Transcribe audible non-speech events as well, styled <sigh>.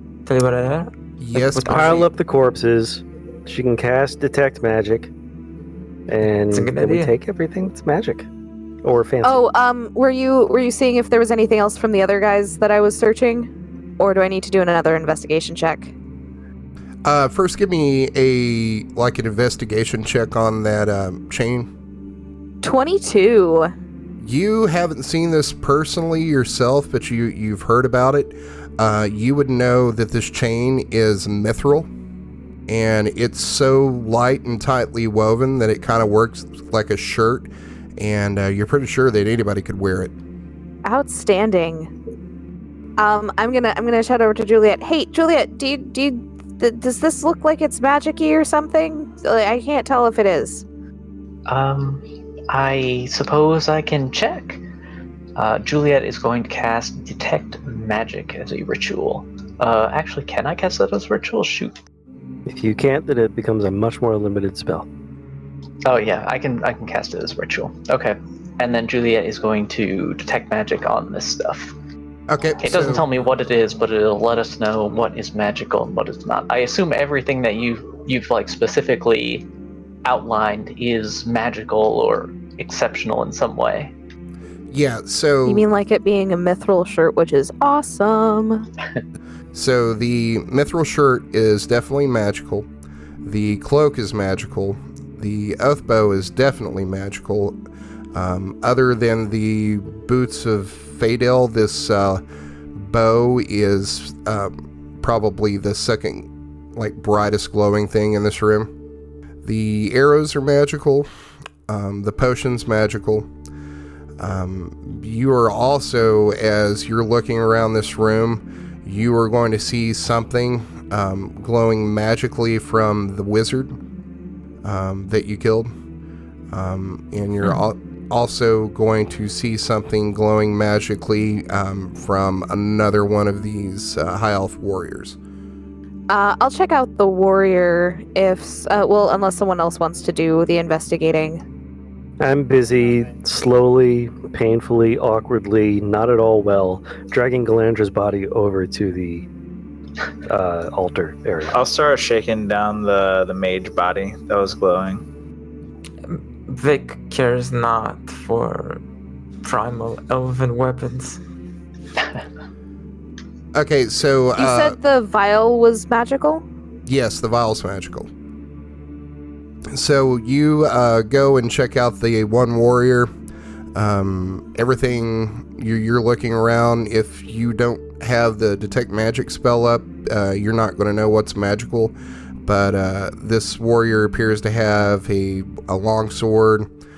Tell you what I know. Yes, with but Pile up the corpses. She can cast detect magic, and then a good it would idea. take everything that's magic or fancy. oh um were you were you seeing if there was anything else from the other guys that i was searching or do i need to do another investigation check Uh, first, give me a like an investigation check on that um, chain. 22 You haven't seen this personally yourself, but you you've heard about it. Uh, you would know that this chain is mithril, and it's so light and tightly woven that it kind of works like a shirt. And uh, you're pretty sure that anybody could wear it. outstanding um i'm gonna i'm gonna shout over to juliet hey juliet do you do you th- does this look like it's magic-y or something i can't tell if it is Um, I suppose I can check. Uh, Juliet is going to cast Detect Magic as a ritual. Uh, actually, can I cast that as a ritual? Shoot. If you can't, then it becomes a much more limited spell. Oh yeah, I can I can cast it as a ritual. Okay. And then Juliet is going to detect magic on this stuff. Okay. It doesn't tell me what it is, but it'll let us know what is magical and what is not. I assume everything that you you've like specifically outlined is magical or exceptional in some way. Yeah. So you mean like it being a mithril shirt which is awesome <laughs> So the mithril shirt is definitely magical. The cloak is magical. The oath bow is definitely magical. Um, other than the boots of Fadel, this uh, bow is um, probably the second, like brightest glowing thing in this room. The arrows are magical. Um, the potion's magical. Um, you are also, as you're looking around this room, you are going to see something um, glowing magically from the wizard um, that you killed. Um, and you're al- also going to see something glowing magically um, from another one of these uh, high elf warriors. Uh, I'll check out the warrior if, uh, well, unless someone else wants to do the investigating. I'm busy, slowly, painfully, awkwardly, not at all well, dragging Galandra's body over to the uh, altar area. I'll start shaking down the the mage body that was glowing. Vic cares not for primal elven weapons. <laughs> Okay, so You uh, said the vial was magical? Yes, the vial's magical. So you uh, go and check out the one warrior. Um, everything you, you're looking around. If you don't have the detect magic spell up, uh, you're not going to know what's magical. But uh, this warrior appears to have a, a long sword,